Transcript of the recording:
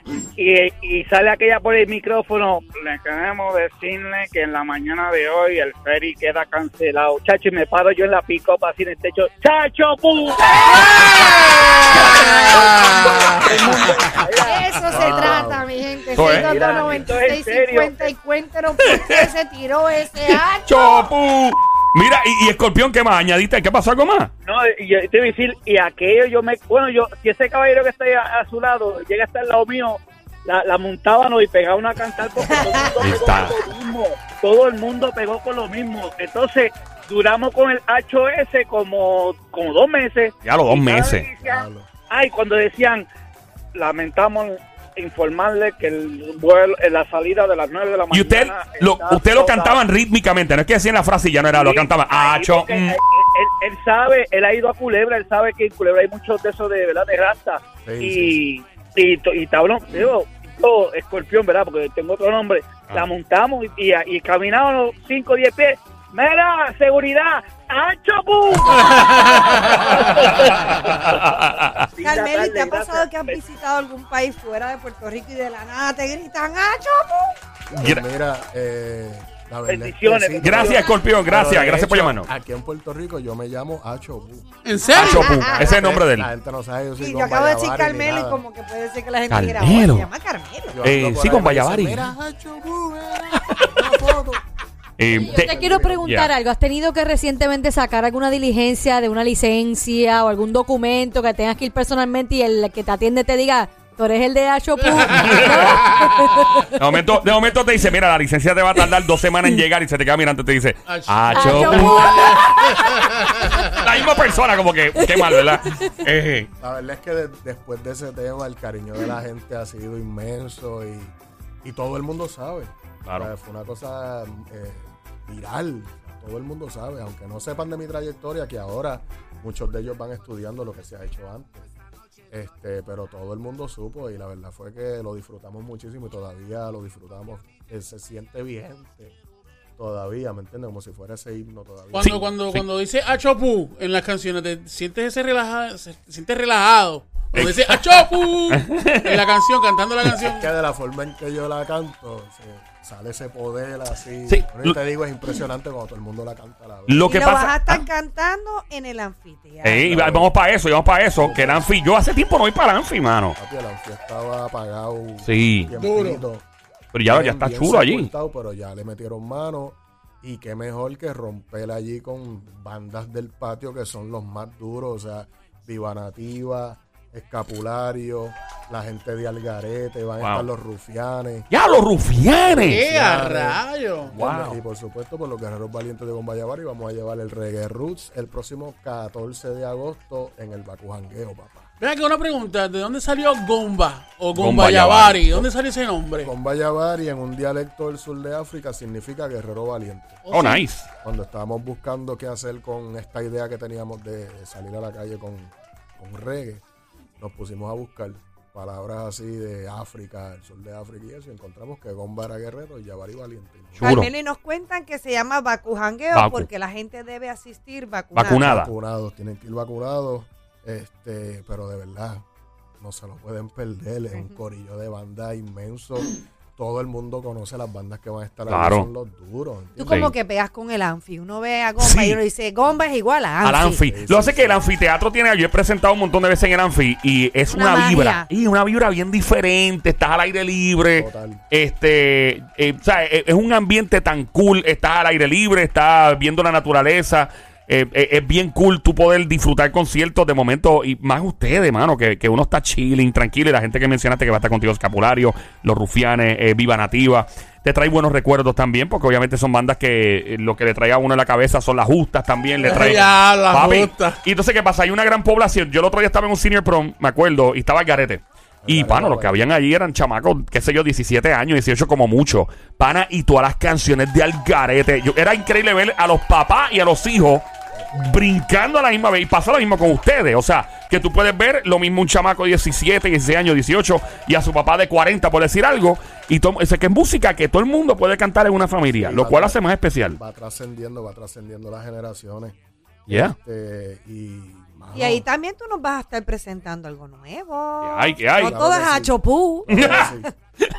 y, y sale aquella por el micrófono. Le queremos decirle que en la mañana de hoy el ferry queda cancelado. Chacho, y me paro yo en la pick así en el techo. ¡Chacho, Eso se Ah. trata, mi gente. Eso es. 622-9650 Esto es en serio. y cuéntenos por qué se tiró ese hacho. ¡Chopu! Mira, y, y Escorpión, ¿qué más? ¿Añadiste? ¿Qué pasó? ¿Algo más? No, y yo te voy a decir, y aquello yo me. Bueno, yo, si ese caballero que está ahí a, a su lado llega hasta el lado mío, la, la montábamos y pegaba una cantar porque todo el mundo Ahí pegó está. con lo mismo. Todo el mundo pegó con lo mismo. Entonces, duramos con el HOS como, como dos meses. Ya los dos Y cada meses. vez que- Diablo. Ay, cuando decían, lamentamos informarle que el vuelo, eh, la salida de las 9 de la mañana. Y usted lo, está usted lo toda- cantaban rítmicamente, no es que decían la frase y ya no era, lo Sí, cantaban. ahí Acho. porque mm. Él, él- él sabe, él ha ido a Culebra, él sabe que en Culebra hay muchos de esos de, ¿verdad? de raza. Sí, y, sí, y, to- y tablón, digo, yo, escorpión, ¿verdad? Porque tengo otro nombre. Ah. La montamos y, y, y caminábamos 5 o 10 pies. Mira, seguridad, ancho, pum. mm. Carmelo, ¿y te ha Gracias. pasado que has visitado algún país fuera de Puerto Rico y de la nada te gritan, ¡ah, chopo! Pues Gra- mira, eh, la verdad es que Bendiciones, sí. Gracias, Escorpión, Pero gracias, de gracias por hecho, llamarnos. Aquí en Puerto Rico yo me llamo Acho Bu. ¿En serio? Acho Pu, ah, ese es el nombre de él. La gente no sabe, yo soy Y Ah. yo con acabo de decir Vallavar ni Carmelo y nada. como que puede ser que la gente quiera Carmelo. se llama Carmelo. Yo Eh, ando por sí, con ahí, me dicen, Vallavar y- Mira, Acho Bu, mira, una foto. Eh, ah. Yo te- te quiero preguntar Ya. algo. ¿Has tenido que recientemente sacar alguna diligencia de una licencia o algún documento que tengas que ir personalmente y el que te atiende te diga, tú eres el de Achopu? De momento, de momento te dice, mira, la licencia te va a tardar dos semanas en llegar y se te queda mirando y te dice, Acho. Acho. Acho, pu". La misma persona, como que, qué mal, ¿verdad? Eh, La verdad es que de- después de ese tema, el cariño de la gente ha sido inmenso y, y todo el mundo sabe. Claro. O sea, fue una cosa eh, viral. Todo el mundo sabe, aunque no sepan de mi trayectoria, que ahora muchos de ellos van estudiando lo que se ha hecho antes. Este, pero todo el mundo supo y la verdad fue que lo disfrutamos muchísimo y todavía lo disfrutamos. Eh, se siente vigente todavía, ¿me entiendes? Como si fuera ese himno todavía. Cuando, cuando, cuando dice Achopu en las canciones, te sientes ese relajado, se- te sientes relajado. Cuando dice Achopu en la canción, cantando la canción. que de la forma en que yo la canto, se- sale ese poder así. Sí. Bueno, yo te digo, es impresionante cuando todo el mundo la canta a la vez. lo y que lo vas a pasa. Ah. estar cantando en el anfiteatro. Eh, y va- vamos para eso, y vamos para eso. Que el Anfi, yo hace tiempo no voy para el Anfi, mano. Papi, el anfio estaba apagado. Sí, tiempito. Duro. pero ya, ya Bien, está bien chulo allí. sepultado, Pero ya le metieron mano. Y qué mejor que romper allí con bandas del patio que son los más duros. O sea, Viva Nativa, Escapulario, la gente de Algarete, van Wow. a estar los rufianes. ¡Ya, los rufianes! ¡Qué a rayo! Wow. Y por supuesto, por los guerreros valientes de Bombayabar y vamos a llevar el reggae roots el próximo 14 de agosto en el Bacujangueo, papá. Mira que una pregunta, ¿de dónde salió Gomba o Gomba Gomba Yavari? ¿Dónde salió ese nombre? Bombayabar y en un dialecto del sur de África significa guerrero valiente. Oh, nice. Cuando estábamos buscando qué hacer con esta idea que teníamos de salir a la calle con, con reggae, nos pusimos a buscar palabras así de África, el sur de África y eso, y encontramos que Gomba era guerrero y Yavari valiente. Chulo. Carmelo, y nos cuentan que se llama vacujangueo Vacu. porque la gente debe asistir vacunada. Vacunada. vacunados, tienen que ir vacunados, este, pero de verdad, no se lo pueden perder, es un corillo de banda inmenso. Todo el mundo conoce las bandas que van a estar ahí, Claro. son los duros. Tú ¿entiendes? Sí. como que pegas con el anfi. Uno ve a Gomba Sí. y uno dice, Gomba es igual a anfi. Al Anfi. Sí, Lo sí, hace sí. que el anfiteatro tiene. Yo he presentado un montón de veces en el Anfi y es una, Una magia. vibra. Y una vibra bien diferente. Estás al aire libre. Total. Este, eh, o sea, eh, es un ambiente tan cool. Estás al aire libre, estás viendo la naturaleza. Eh, eh, es bien cool tú poder disfrutar conciertos de momento y más ustedes, mano, que, que uno está chilling, tranquilo. Y la gente que mencionaste que va a estar contigo, Escapulario, Los Rufianes, eh, Viva Nativa, te trae buenos recuerdos también, porque obviamente son bandas que eh, lo que le trae a uno en la cabeza son las justas también. Le trae. Ya, las justas. Y entonces, ¿qué pasa? Hay una gran población. Yo el otro día estaba en un senior prom, me acuerdo, y estaba el garete. Y, Garete, pano, los que habían allí eran chamacos, qué sé yo, 17 años, 18 como mucho. Pana, y todas las canciones de Algarete. Yo, era increíble ver a los papás y a los hijos brincando a la misma vez. Y pasa lo mismo con ustedes. O sea, que tú puedes ver lo mismo un chamaco de 17, 16 años, 18, y a su papá de 40, por decir algo. Y to- o sea, que es música que todo el mundo puede cantar en una familia, Sí, lo va- cual hace más especial. Va trascendiendo, va trascendiendo las generaciones. Yeah. Este, y, mano, Y ahí también tú nos vas a estar presentando algo nuevo. Que hay, que hay. No Claro todo que es a sí. chopú. claro que sí.